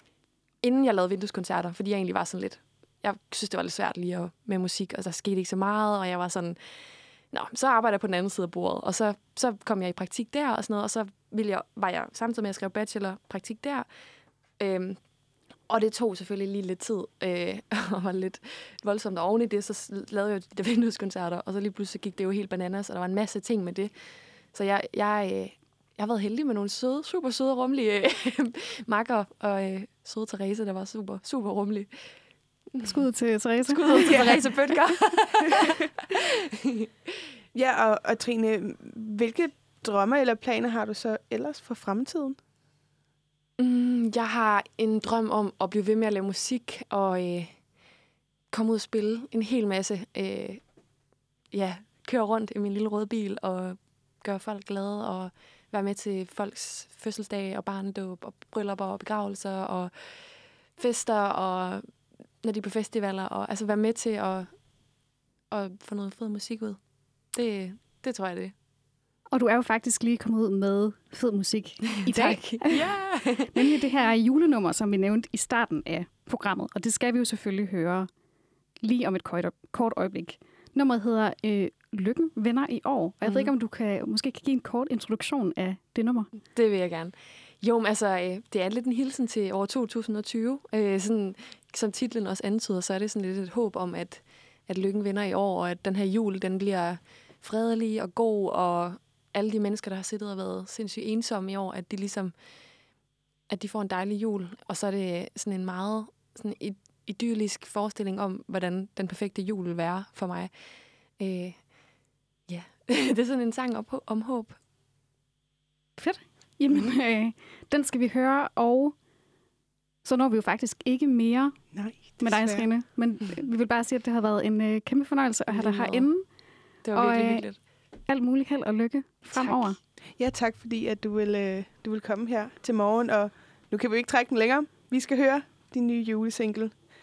inden jeg lavede vindueskoncerter, fordi jeg egentlig var sådan lidt, jeg synes, det var lidt svært lige at, med musik, og der skete ikke så meget, og jeg var sådan, Nå, så arbejder jeg på den anden side af bordet, og så, så kom jeg i praktik der og sådan noget, og så ville jeg, var jeg samtidig med at skrev bachelor praktik der. Øhm, og det tog selvfølgelig lige lidt tid, øh, og var lidt voldsomt. Og oven i det, så lavede jeg de vindueskoncerter, og så lige pludselig gik det jo helt bananas, og der var en masse ting med det. Så jeg, jeg, øh, jeg har været heldig med nogle søde, super søde og rummelige øh, makker, og øh, søde Therese, der var super, super rummelig. Skud til Therese. Skud til Therese Bøtger. ja, og, og Trine, hvilke drømme eller planer har du så ellers for fremtiden? Mm, jeg har en drøm om at blive ved med at lave musik og øh, komme ud og spille en hel masse. Øh, ja, køre rundt i min lille røde bil og gøre folk glade og være med til folks fødselsdag og barnedåb og bryllupper og begravelser og fester og når de er på festivaler, og altså være med til at, at få noget fed musik ud. Det, det tror jeg, det Og du er jo faktisk lige kommet ud med fed musik i dag. ja! Nemlig det her julenummer, som vi nævnte i starten af programmet. Og det skal vi jo selvfølgelig høre lige om et kort, kort øjeblik. Nummeret hedder øh, Lykken venner i år. Og jeg mm. ved ikke, om du kan, måske kan give en kort introduktion af det nummer. Det vil jeg gerne. Jo, men altså, øh, det er lidt en hilsen til år 2020. Øh, sådan, som titlen også antyder, så er det sådan lidt et håb om, at, at lykken vinder i år, og at den her jul, den bliver fredelig og god, og alle de mennesker, der har siddet og været sindssygt ensomme i år, at de ligesom, at de får en dejlig jul. Og så er det sådan en meget sådan idyllisk forestilling om, hvordan den perfekte jul vil være for mig. Øh, det er sådan en sang om, om håb. Fedt. Jamen, øh, den skal vi høre, og så når vi jo faktisk ikke mere Nej, med dig, Trine. Men vi vil bare sige, at det har været en øh, kæmpe fornøjelse at have dig herinde. Det var og, virkelig øh, hyggeligt. Alt muligt held og lykke fremover. Tak. Ja, tak fordi at du vil, øh, du vil komme her til morgen. Og nu kan vi ikke trække den længere. Vi skal høre din nye julesingle,